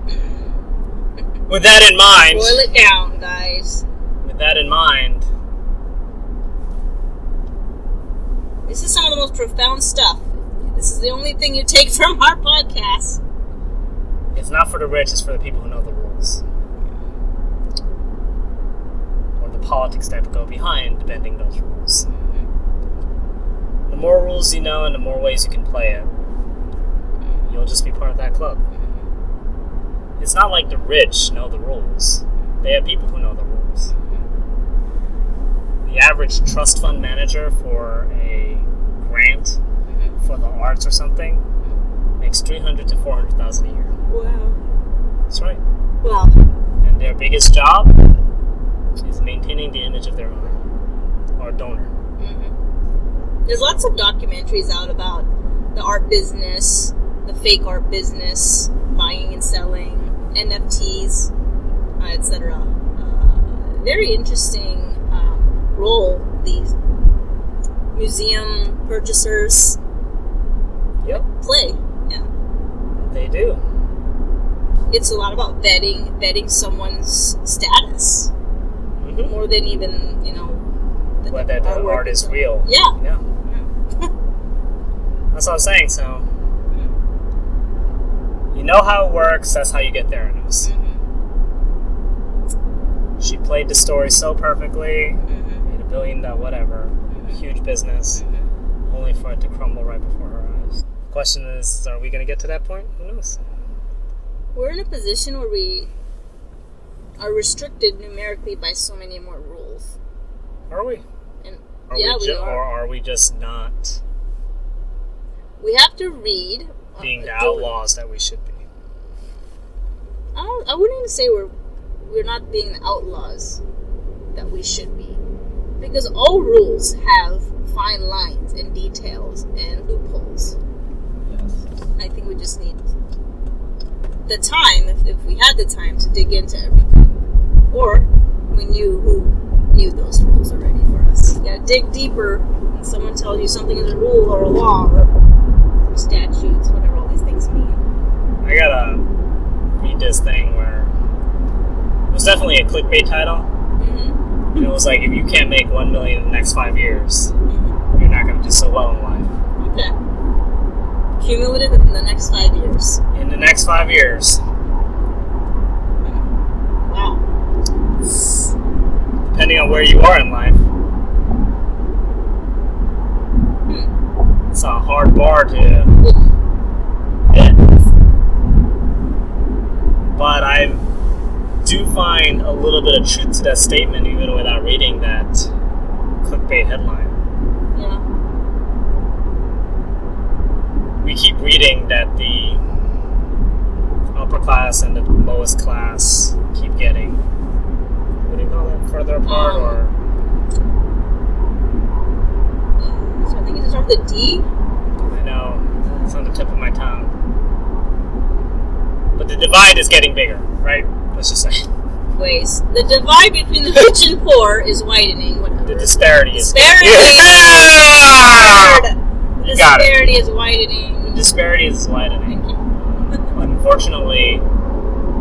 With that in mind, Boil it down, guys. with that in mind, This is some of the most profound stuff. This is the only thing you take from our podcast. it's not for the rich; it's for the people who know the rules or the politics that go behind bending those rules. The more rules you know, and the more ways you can play it, you'll just be part of that club. It's not like the rich know the rules; they have people who know the rules. the average trust fund manager for a grant for the arts or something makes three hundred to four hundred thousand a year. Wow. That's right. Well, And their biggest job is maintaining the image of their owner or donor. Mm-hmm. there's lots of documentaries out about the art business, the fake art business, buying and selling, NFTs. uh, etc. Uh, very interesting um, role these museum purchasers Yep, play. Yeah, they do. it's a lot about vetting vetting someone's status hmm more than even you know the Whether the artwork art is itself. real. Yeah. Yeah, that's what I was saying. So Mm-hmm. you know how it works. That's how you get Theranos. Mhm, She played the story so perfectly. mhm, Made a billion, dollar whatever. Mm-hmm. Huge business, mhm. only for it to crumble right before her eyes. Question is, are we going to get to that point? Who knows? We're in a position where we are restricted numerically by so many more rules. Are we? And Are yeah, we, we, ju- are. Or are we just not We have to read. being the uh, do- outlaws that we should be? I, don't, I wouldn't even say we're we're not being the outlaws that we should be, because all rules have fine lines and details and loopholes. Yes. I think we just need the time, if, if we had the time, to dig into everything, or we knew who knew those rules already for us. You gotta dig deeper when someone tells you something is a rule or a law or statutes, whatever all these things mean. I gotta read this thing where it was definitely a clickbait title. Mm-hmm. And it was like, if you can't make one million in the next five years, Mm-hmm. you're not gonna do so well in life. Okay. Cumulative in the next five years. In the next five years, Wow. depending on where you are in life, Hmm. it's a hard bar to hit. But I do find a little bit of truth to that statement, even without reading that clickbait headline. Yeah. We keep reading that the upper class and the lowest class keep getting what do you call it? Further apart, or So I think it's sort of the D. I know it's on the tip of my tongue. But the divide is getting bigger, right? Let's just say Ways. The divide between the rich and poor is widening. Whatever. the disparity is. disparity. Yeah! The You Ah, got it. disparity is widening. disparity is widening. Thank you. Unfortunately,